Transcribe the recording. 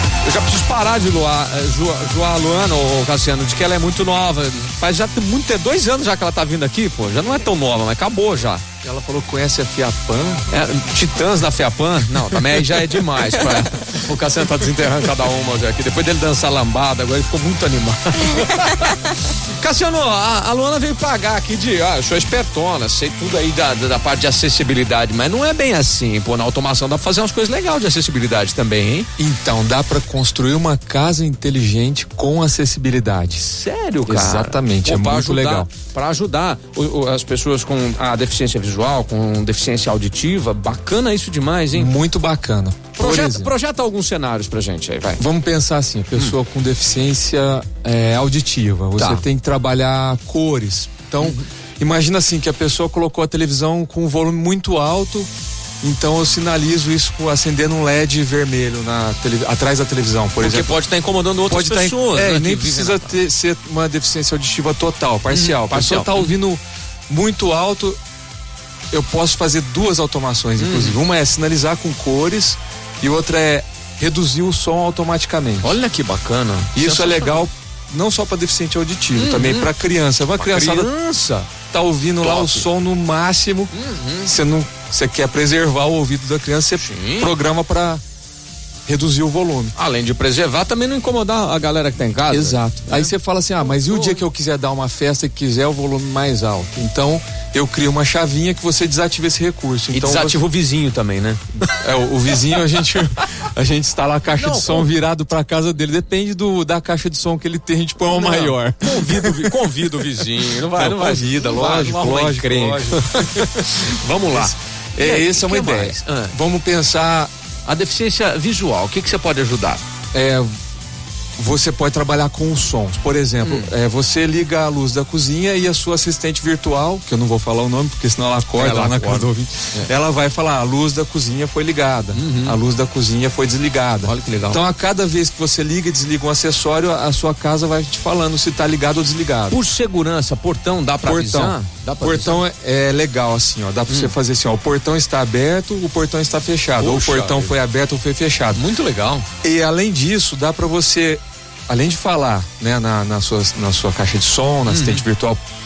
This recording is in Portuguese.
parar de luar, ju, joar a Luana, ô Cassiano, de que ela é muito nova. Faz já muito, é dois anos já que ela tá vindo aqui, pô. Já não é tão nova, mas acabou já. Ela falou que conhece a Fiapan. É, titãs da Fiapan? Não, também aí já é demais. Pra... O Cassiano tá desenterrando cada uma já aqui. Depois dele dançar lambada, agora ele ficou muito animado. Cassiano, a, a, Luana veio pagar aqui de. Ah, eu sou espertona, sei tudo aí da, da, da, parte de acessibilidade, mas não é bem assim. Pô, na automação dá pra fazer umas coisas legais de acessibilidade também, hein? Então, dá para construir uma casa inteligente com acessibilidade. Sério, cara? Exatamente, Pô, é muito ajudar, legal. Para ajudar o, o, as pessoas com a deficiência visual visual, com deficiência auditiva. Bacana isso demais, hein? Muito bacana. Projeta, é. exemplo, projeta alguns cenários pra gente aí, vai. Vamos pensar assim: pessoa hum. com deficiência é, auditiva, você tá. tem que trabalhar cores. Então, uhum. imagina assim: que a pessoa colocou a televisão com um volume muito alto. Então eu sinalizo isso acendendo um LED vermelho na tele, atrás da televisão, por Porque exemplo. pode estar incomodando outras pode pessoas. Tá, é, né, nem precisa ter, ser uma deficiência auditiva total, parcial. Uhum, parcial. A pessoa tá ouvindo muito alto, eu posso fazer duas automações, inclusive. Hum. Uma é sinalizar com cores e outra é reduzir o som automaticamente. Olha que bacana. Isso é legal não só para deficiente auditivo, hum, também hum. para criança. Uma criançada criança tá ouvindo Top. lá o som no máximo. Você não, você quer preservar o ouvido da criança, você Sim. programa para reduzir o volume. Além de preservar, também não incomodar a galera que tá em casa. Então, Exato. É. Aí você fala assim: ah, mas e o dia que eu quiser dar uma festa e quiser o volume mais alto? Então eu crio uma chavinha que você desativa esse recurso. E então, desativa você... o vizinho também, né? É, o, o vizinho a gente a gente instala a caixa não, de som virado para casa dele, depende do da caixa de som que ele tem, a gente põe uma maior. Convido, convido o vizinho, não vai, não, não vai. Convida, lógico, não vai, lógico, lógico, lógico. Vamos lá. É, é, essa é uma ideia. Ah. Vamos pensar a deficiência visual, o que, que você pode ajudar? É, você pode trabalhar com os sons. Por exemplo, hum. é, você liga a luz da cozinha e a sua assistente virtual, que eu não vou falar o nome, porque senão ela acorda ela lá acorda. na casa do ouvinte, é. ela vai falar: a luz da cozinha foi ligada, uhum. a luz da cozinha foi desligada. Olha que legal. Então, a cada vez que você liga e desliga um acessório, a sua casa vai te falando se está ligado ou desligado. Por segurança, portão dá para portão. avisar? Dá pra portão avisar? é legal, assim, ó. Dá para hum. você fazer assim, ó. O portão está aberto, o portão está fechado. Poxa, ou o portão eu... foi aberto ou foi fechado. Muito legal. E além disso, dá para você além de falar né, na, na, sua, na sua caixa de som, na uhum. assistente virtual,